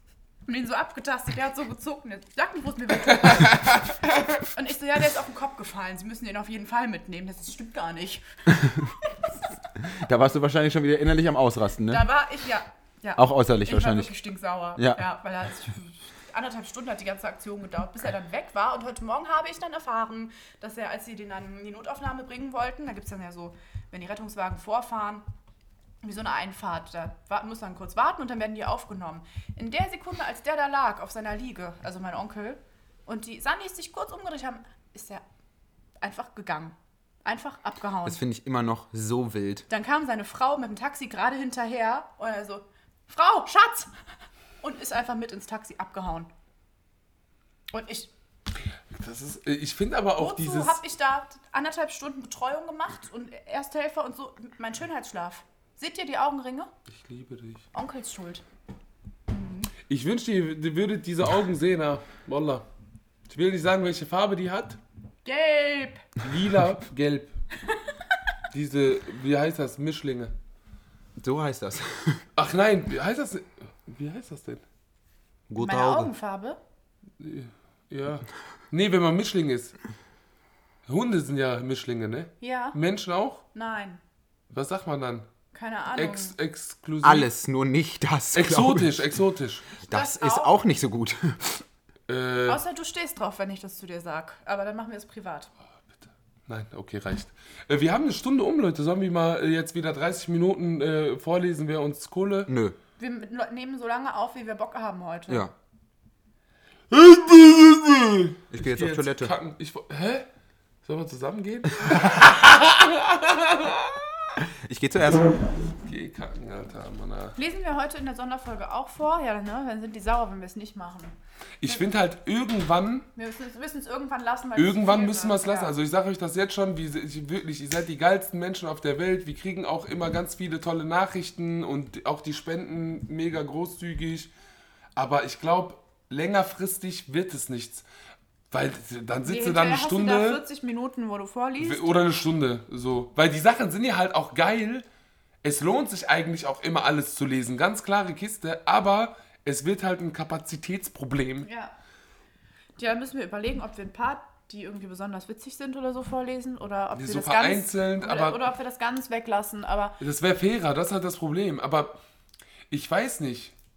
Und ihn so abgetastet, der hat so gezogen, der sagt nicht, wo es mir weh tut. Und ich so, ja, der ist auf den Kopf gefallen, sie müssen den auf jeden Fall mitnehmen, das stimmt gar nicht. Da warst du wahrscheinlich schon wieder innerlich am Ausrasten, ne? Da war ich ja. ja. Auch äußerlich ich wahrscheinlich. War wirklich stinksauer. Ja. weil er anderthalb Stunden hat die ganze Aktion gedauert, bis er dann weg war. Und heute Morgen habe ich dann erfahren, dass er, als sie den dann in die Notaufnahme bringen wollten, da gibt es dann ja so, wenn die Rettungswagen vorfahren, wie so eine Einfahrt. Da wa- muss dann kurz warten und dann werden die aufgenommen. In der Sekunde, als der da lag auf seiner Liege, also mein Onkel, und die Sandys sich kurz umgedreht haben, ist er einfach gegangen. Einfach abgehauen. Das finde ich immer noch so wild. Dann kam seine Frau mit dem Taxi gerade hinterher und er so, Frau, Schatz! Und ist einfach mit ins Taxi abgehauen. Und ich, Das ist, äh, ich finde aber auch wozu dieses. habe ich da anderthalb Stunden Betreuung gemacht und Ersthelfer und so, mein Schönheitsschlaf. Seht ihr die Augenringe? Ich liebe dich. Onkels Schuld. Ich wünschte, ihr wü- würdet diese Augen sehen, ah, Wallah. Ich will nicht sagen, welche Farbe die hat. Gelb! Lila, gelb. Diese, wie heißt das? Mischlinge. So heißt das. Ach nein, wie heißt das? Wie heißt das denn? Gute Meine Augenfarbe? Ja. Nee, wenn man Mischling ist. Hunde sind ja Mischlinge, ne? Ja. Menschen auch? Nein. Was sagt man dann? Keine Ahnung. Ex exklusiv. Alles, nur nicht das. glaub Exotisch, exotisch. Ich. Das, Das ist auch. auch nicht so gut. Äh, Außer du stehst drauf, wenn ich das zu dir sag. Aber dann machen wir es privat. nein, okay, reicht. Äh, wir haben eine Stunde um, Leute. Sollen wir mal äh, jetzt wieder 30 Minuten äh, vorlesen, wer uns Kohle. Nö. Wir nehmen so lange auf, wie wir Bock haben heute. Ja. Ich gehe jetzt auf Jetzt Toilette. kacken. Ich, wo- hä? Sollen wir zusammengehen? Ich gehe zuerst. Geh kacken, Alter, Mann. ah. Lesen wir heute in der Sonderfolge auch vor? Ja, ne? Dann sind die sauer, wenn wir es nicht machen. Ich finde halt irgendwann. Wir müssen es- müssen es irgendwann lassen. Weil Irgendwann es zu müssen viel wir wird. es lassen. Ja. Also ich sage euch das jetzt schon, wie, se- ich, wirklich, ihr seid die geilsten Menschen auf der Welt. Wir kriegen auch immer ganz viele tolle Nachrichten und auch die Spenden mega großzügig. Aber ich glaube, längerfristig wird es nichts. Weil dann Nee, sitzt du dann hinterher eine Hast du da Stunde 40 Minuten, wo du vorliest. oder eine Stunde so. Weil die Sachen sind ja halt auch geil. Es lohnt sich eigentlich auch immer alles zu lesen. Ganz klare Kiste, aber es wird halt ein Kapazitätsproblem. Ja. Ja, dann müssen wir überlegen, ob wir ein paar, die irgendwie besonders witzig sind oder so, vorlesen. Oder ob Die wir so das ganz, vereinzelt, oder, aber- oder ob wir das ganz weglassen. Aber Das wäre fairer, das ist halt das Problem. Aber ich weiß nicht.